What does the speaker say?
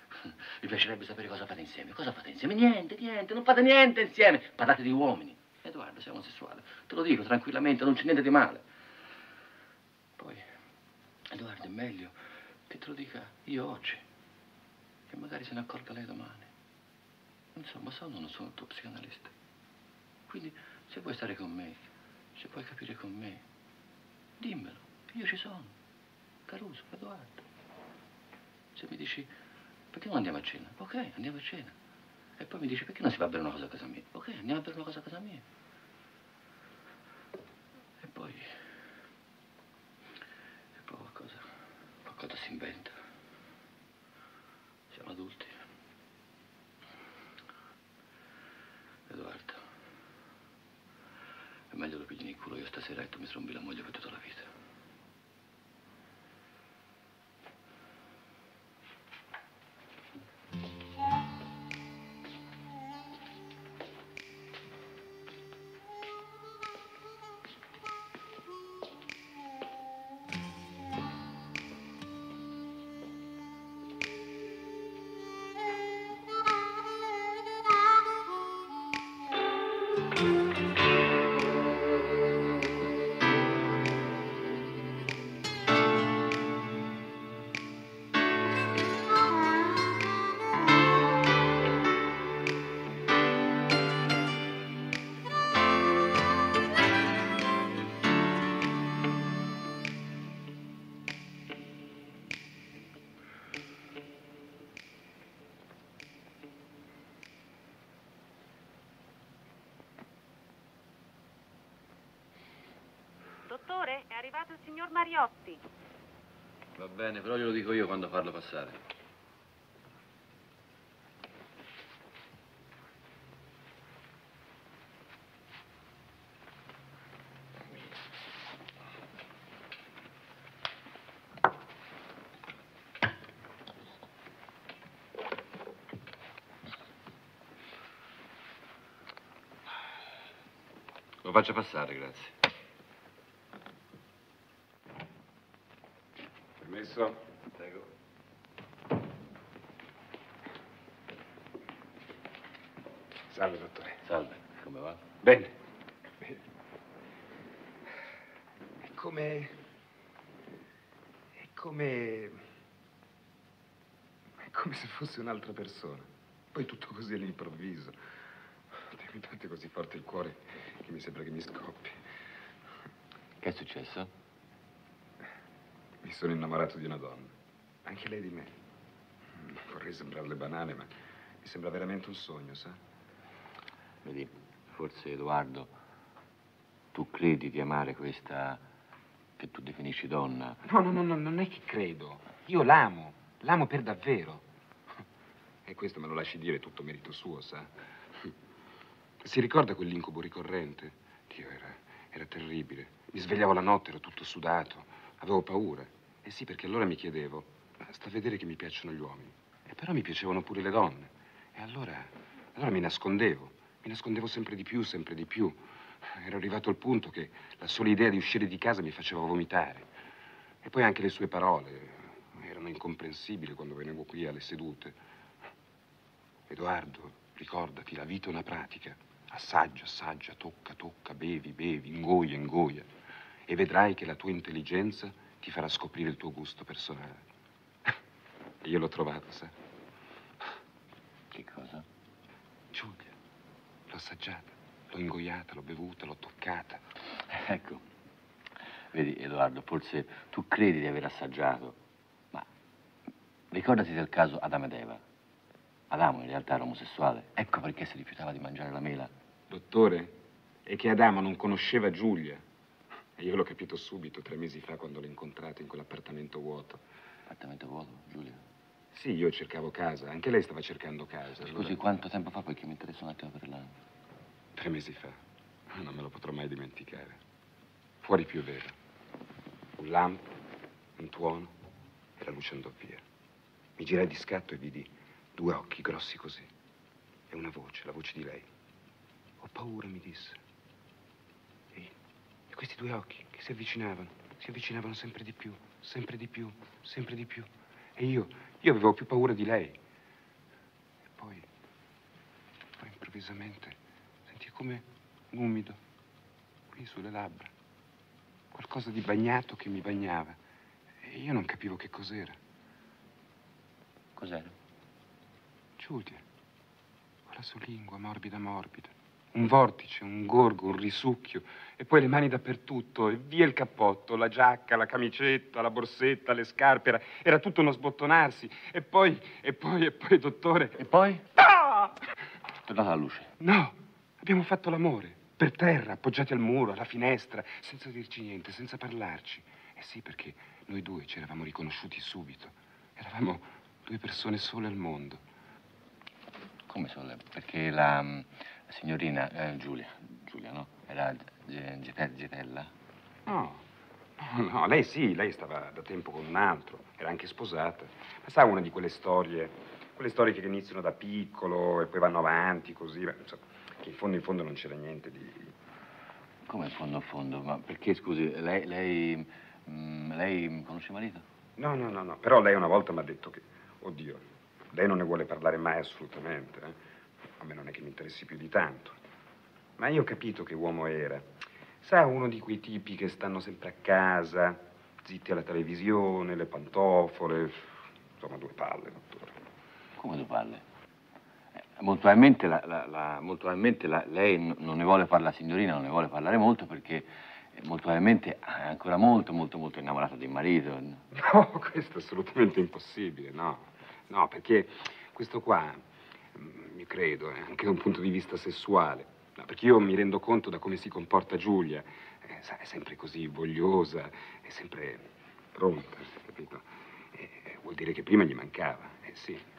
Mi piacerebbe sapere cosa fate insieme. Cosa fate insieme? Niente, niente, non fate niente insieme. Parlate di uomini. Edoardo, sei omosessuale. Te lo dico tranquillamente, non c'è niente di male. Edoardo, è meglio, che te lo dica io oggi, che magari se ne accorga lei domani. Insomma, so non sono il tuo psicanalista. Quindi, se vuoi stare con me, se vuoi capire con me, dimmelo, io ci sono. Caruso, Edoardo. Se mi dici, perché non andiamo a cena? Ok, andiamo a cena. E poi mi dici, perché non si va a bere una cosa a casa mia? Ok, andiamo a bere una cosa a casa mia. E poi... E poi qualcosa... qualcosa si inventa. Siamo adulti. Edoardo, è meglio lo pigli nel culo io stasera e tu mi strombi la moglie per tutta la vita. Dottore, è arrivato il signor Mariotti. Va bene, però glielo dico io quando farlo passare. Lo faccio passare, grazie. Permesso? Prego. Salve, dottore. Salve, come va? Bene. Bene. È come... È come... È come se fosse un'altra persona. Poi tutto così all'improvviso. Mi batte così forte il cuore che mi sembra che mi scoppi. Che è successo? Sono innamorato di una donna. Anche lei di me. Non vorrei sembrarle banale, ma mi sembra veramente un sogno, sa? Vedi, forse Edoardo, tu credi di amare questa che tu definisci donna. No, no, no, no, non è che credo. Io l'amo. L'amo per davvero. E questo me lo lasci dire, è tutto merito suo, sa? Si ricorda quell'incubo ricorrente? Dio, era, era terribile. Mi svegliavo la notte, ero tutto sudato. Avevo paura. E sì, perché allora mi chiedevo, ma sta a vedere che mi piacciono gli uomini. E però mi piacevano pure le donne. E allora, allora mi nascondevo. Mi nascondevo sempre di più, sempre di più. Ero arrivato al punto che la sola idea di uscire di casa mi faceva vomitare. E poi anche le sue parole erano incomprensibili quando venivo qui alle sedute. Edoardo, ricordati, la vita è una pratica. Assaggia, assaggia, tocca, tocca, bevi, bevi, ingoia, ingoia. E vedrai che la tua intelligenza ti farà scoprire il tuo gusto personale. Io l'ho trovato, sa? Che cosa? Giulia. L'ho assaggiata, l'ho ingoiata, l'ho bevuta, l'ho toccata. Ecco, vedi Edoardo, forse tu credi di aver assaggiato, ma ricordati del caso Adamo ed Eva. Adamo in realtà era omosessuale, ecco perché si rifiutava di mangiare la mela. Dottore, è che Adamo non conosceva Giulia. E io l'ho capito subito, tre mesi fa, quando l'ho incontrata in quell'appartamento vuoto. Appartamento vuoto, Giulia? Sì, io cercavo casa, anche lei stava cercando casa. Scusi, allora- quanto tempo fa? Perché mi interessa un attimo per la... Tre mesi fa. Ah, Non me lo potrò mai dimenticare. Fuori pioveva. Un lampo, un tuono e la luce andò via. Mi girai di scatto e vidi due occhi grossi così. E una voce, la voce di lei. Ho paura, mi disse. E, questi due occhi che si avvicinavano, si avvicinavano sempre di più, sempre di più, sempre di più. E io, io avevo più paura di lei. E poi, poi improvvisamente sentii come un umido qui sulle labbra. Qualcosa di bagnato che mi bagnava. E io non capivo che cos'era. Cos'era? Giulia, con la sua lingua morbida morbida. Un vortice, un gorgo, un risucchio, e poi le mani dappertutto, e via il cappotto, la giacca, la camicetta, la borsetta, le scarpe, era, era tutto uno sbottonarsi. E poi, e poi, e poi, dottore. E poi? Ah! Data la luce. No, abbiamo fatto l'amore, per terra, appoggiati al muro, alla finestra, senza dirci niente, senza parlarci. Eh sì, perché noi due ci eravamo riconosciuti subito. Eravamo due persone sole al mondo. Come sole? Perché la signorina eh, Giulia, Giulia, no? Era Ge- Gete- Getella? No, no, lei sì, lei stava da tempo con un altro, era anche sposata. Ma sa una di quelle storie, quelle storie che iniziano da piccolo e poi vanno avanti così, beh, insomma, che in fondo in fondo non c'era niente di... Come in fondo a fondo? Ma perché, scusi, lei, lei, mm, lei conosce il marito? No, no, no, no, però lei una volta mi ha detto che, oddio, lei non ne vuole parlare mai assolutamente, eh? A me non è che mi interessi più di tanto. Ma io ho capito che uomo era. Sa, uno di quei tipi che stanno sempre a casa, zitti alla televisione, le pantofole, insomma due palle, dottore. Come due palle? Eh, molto probabilmente, la- la- la- molto probabilmente lei non ne vuole parlare, la signorina non ne vuole parlare molto perché eh, molto probabilmente è ancora molto, molto, molto innamorata del marito. No, questo è assolutamente impossibile, no. No, perché questo qua, mm, io credo, è anche da un punto di vista sessuale. No, perché io mi rendo conto da come si comporta Giulia. eh, è sempre così vogliosa, è sempre pronta, capito? Eh, vuol dire che prima gli mancava, eh sì.